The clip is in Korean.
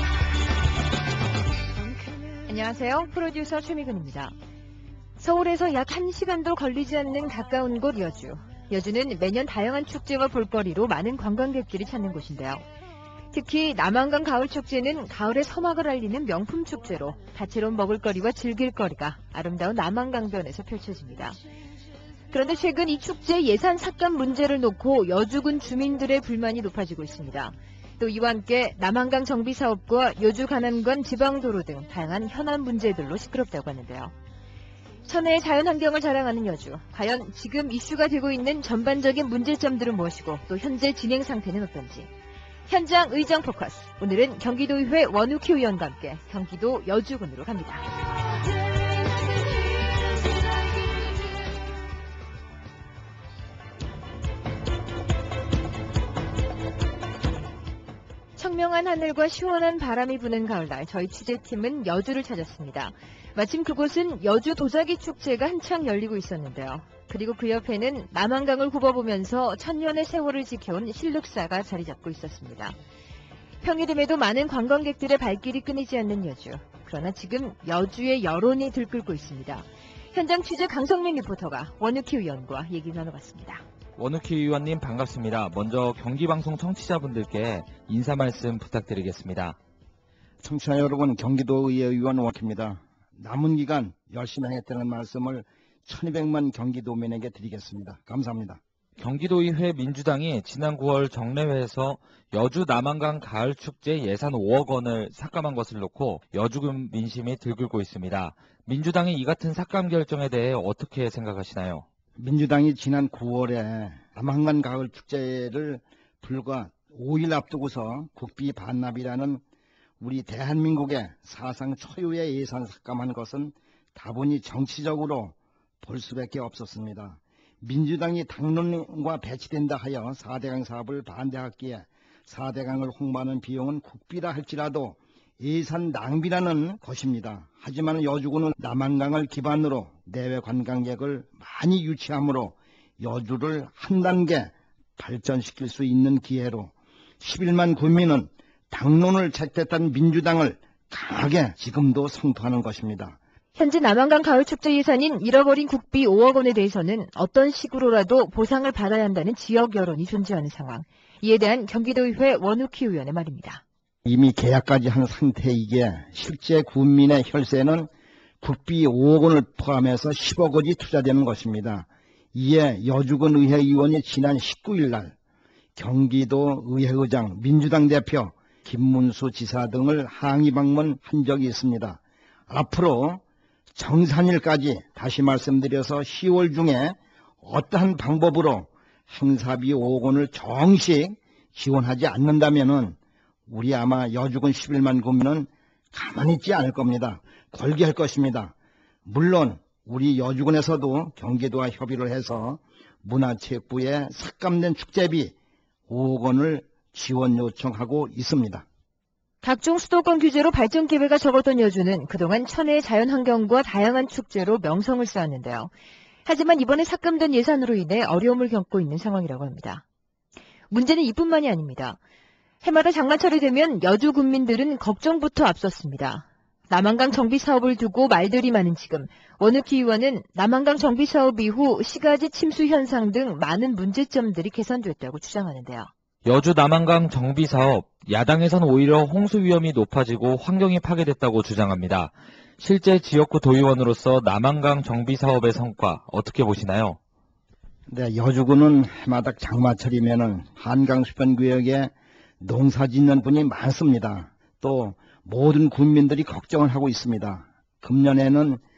안녕하세요. 프로듀서 최미근입니다. 서울에서 약 1시간도 걸리지 않는 가까운 곳 여주. 여주는 매년 다양한 축제와 볼거리로 많은 관광객들이 찾는 곳인데요. 특히 남한강 가을 축제는 가을의 서막을 알리는 명품 축제로 다채로운 먹을거리와 즐길거리가 아름다운 남한강변에서 펼쳐집니다. 그런데 최근 이 축제 예산 삭감 문제를 놓고 여주군 주민들의 불만이 높아지고 있습니다. 또 이와 함께 남한강 정비 사업과 여주 간암관 지방도로 등 다양한 현안 문제들로 시끄럽다고 하는데요. 천혜의 자연 환경을 자랑하는 여주. 과연 지금 이슈가 되고 있는 전반적인 문제점들은 무엇이고 또 현재 진행 상태는 어떤지. 현장 의정 포커스. 오늘은 경기도의회 원우키 의원과 함께 경기도 여주군으로 갑니다. 청명한 하늘과 시원한 바람이 부는 가을날 저희 취재팀은 여주를 찾았습니다. 마침 그곳은 여주 도자기 축제가 한창 열리고 있었는데요. 그리고 그 옆에는 남한강을 굽어보면서 천년의 세월을 지켜온 실룩사가 자리 잡고 있었습니다. 평일임에도 많은 관광객들의 발길이 끊이지 않는 여주. 그러나 지금 여주의 여론이 들끓고 있습니다. 현장 취재 강성민 리포터가 원우키 의원과 얘기 나눠봤습니다. 원우키 의원님 반갑습니다. 먼저 경기방송 청취자분들께 인사 말씀 부탁드리겠습니다. 청취자 여러분, 경기도의회 의원 원키입니다. 남은 기간 열심히 하겠다는 말씀을 1200만 경기도민에게 드리겠습니다. 감사합니다. 경기도의회 민주당이 지난 9월 정례회에서 여주 남한강 가을축제 예산 5억 원을 삭감한 것을 놓고 여주군 민심이 들끓고 있습니다. 민주당이 이 같은 삭감 결정에 대해 어떻게 생각하시나요? 민주당이 지난 9월에 남한강 가을 축제를 불과 5일 앞두고서 국비 반납이라는 우리 대한민국의 사상 초유의 예산 삭감한 것은 다분히 정치적으로 볼 수밖에 없었습니다. 민주당이 당론과 배치된다 하여 4대강 사업을 반대하기에 4대강을 홍보하는 비용은 국비라 할지라도 예산 낭비라는 것입니다. 하지만 여주군은 남한강을 기반으로 내외 관광객을 많이 유치하므로 여주를 한 단계 발전시킬 수 있는 기회로 11만 군민은 당론을 채택했던 민주당을 강하게 지금도 성토하는 것입니다. 현재 남한강 가을축제 예산인 잃어버린 국비 5억 원에 대해서는 어떤 식으로라도 보상을 받아야 한다는 지역 여론이 존재하는 상황. 이에 대한 경기도의회 원우키 의원의 말입니다. 이미 계약까지 한 상태이기에 실제 군민의 혈세는 국비 5억 원을 포함해서 10억 원이 투자되는 것입니다. 이에 여주군 의회의원이 지난 19일 날 경기도 의회의장, 민주당 대표, 김문수 지사 등을 항의 방문한 적이 있습니다. 앞으로 정산일까지 다시 말씀드려서 10월 중에 어떠한 방법으로 행사비 5억 원을 정식 지원하지 않는다면 우리 아마 여주군 11만 군민은 가만히 있지 않을 겁니다. 걸게 할 것입니다. 물론 우리 여주군에서도 경기도와 협의를 해서 문화체육부에 삭감된 축제비 5억 원을 지원 요청하고 있습니다. 각종 수도권 규제로 발전 기회가 적었던 여주는 그동안 천혜의 자연환경과 다양한 축제로 명성을 쌓았는데요. 하지만 이번에 삭감된 예산으로 인해 어려움을 겪고 있는 상황이라고 합니다. 문제는 이뿐만이 아닙니다. 해마다 장마철이 되면 여주 군민들은 걱정부터 앞섰습니다. 남한강 정비 사업을 두고 말들이 많은 지금 원우키 의원은 남한강 정비 사업 이후 시가지 침수 현상 등 많은 문제점들이 개선됐다고 주장하는데요. 여주 남한강 정비 사업, 야당에선 오히려 홍수 위험이 높아지고 환경이 파괴됐다고 주장합니다. 실제 지역구 도의원으로서 남한강 정비 사업의 성과 어떻게 보시나요? 네, 여주군은 해마다 장마철이면은 한강 수변 구역에 농사 짓는 분이 많습니다. 또 모든 군민들이 걱정을 하고 있습니다. 금년에는